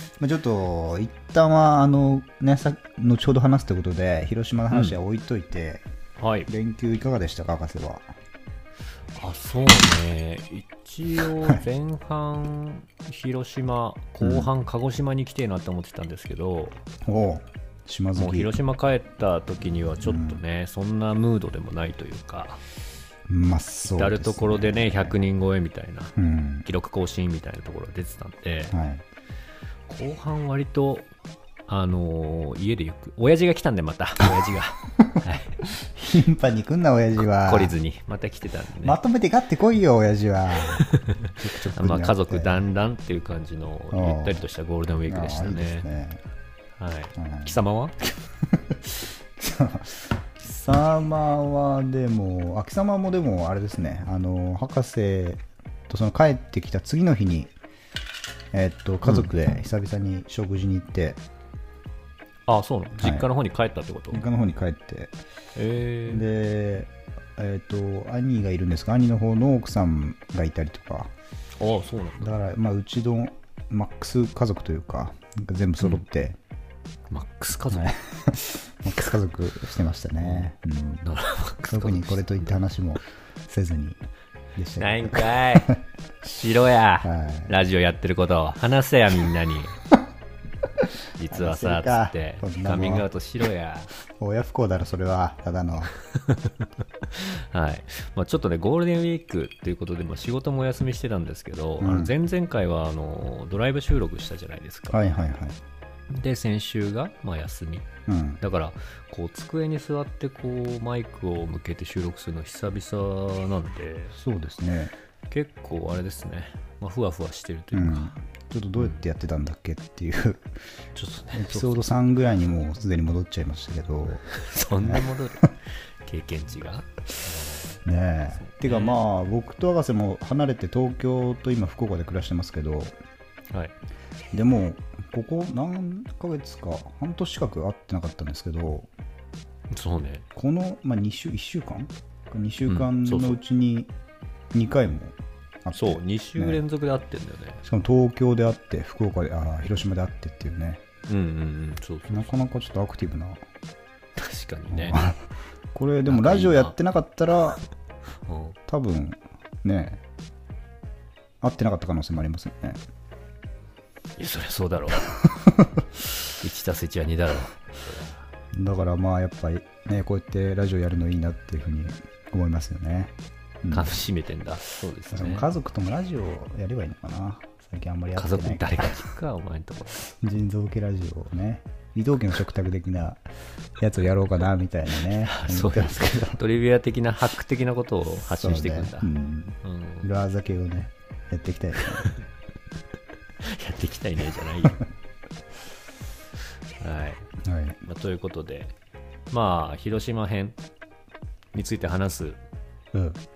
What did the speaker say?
まあ、ちょっと一旦はあの、ね、さ後ほど話すということで広島の話は置いといて、はい連休いかがでしたか博士はあそうね一応前半広島後半鹿児島に来てえなと思ってたんですけど、おう島好もうき広島帰った時にはちょっとね、そんなムードでもないというかまあそう至ですねる所でね100人超えみたいなうん記録更新みたいなところが出てたんで、はい後半割とあのー家でよく親父が来たんで また親父が、はい、頻繁に来んな親父は懲りずにまた来てたんでね、まとめて勝ってこいよ親父 はちょくちょく来んなまあ、って家族団らんっていう感じのうんゆったりとしたゴールデンウィークでしたああいいですね。ねはうんい、貴様は貴様はでも、あ貴様もでもあれですね、あの博士とその帰ってきた次の日に、えっと家族で久々に食事に行って、あそうなの実家の方に帰ったってこと、実家の方に帰って、えーで、えっと兄がいるんですが、兄の方の奥さんがいたりとか、あそうなんだだから、まあ、うちのマックス家族というか、なんか全部揃って、マックス家族、はいマックス家族してましたね。うんならマックス特家族にこれといった話もせずにでしたけど ないんかいしろや、はい ラジオやってることを話せやみんなに実実はさ、つってそん、なもカんミングアウトしろや。親不孝だろ、それ は。ただの。はいまあ、ちょっとね、ゴールデンウィークということで、まあ、仕事もお休みしてたんですけど、うんあの前々回はあのドライブ収録したじゃないですか、はいはいはい。で先週が、まあ、休み、うん。だからこう机に座ってこうマイクを向けて収録するの久々なんで、そうですね。結構あれですね、まあ、ふわふわしてるとういうか、ん。ちょっとどうやってやってたんだっけっていう、ちょっとエね、 ピソード3ぐらいにもうすでに戻っちゃいましたけど、そんな戻る経験値が。ねえ。てかまあ、僕と博士も離れて東京と今福岡で暮らしてますけど、はい、でも、ここ何ヶ月か、半年近く会ってなかったんですけど、そうね、この、まあ、2週、1週間 ?2 週う間んそうそうのうちに2回も会って、そう、2週連続で会ってんだよね。しかも東京であって、福岡で、あー広島であってっていうね、うんうんうん、そうそうなかなかちょっとアクティブな。確かにね。 これ、でもラジオやってなかったら、うん多分ね、会ってなかった可能性もありますよね。いや、そりゃそうだろう。1たす1は2だろう。だからまあ、やっぱりね、こうやってラジオやるのいいなっていうふうに思いますよね。うん楽しめてんだ。そうですでもね。家族ともラジオやればいいのかな。最近あんまりやって家族ないに誰が聞くか、お前んとこ。、人造系ラジオをね、移動家の食卓的なやつをやろうかなみたいなね そ思うでってますけど。トリビア的なハック的なことを発信していくんだ。そうねうんうん、や裏技系をね、やってい きたいですね。っていきたいねじゃないよ。はい。はい。まあ、ということで、まあ、広島編について話すっうん。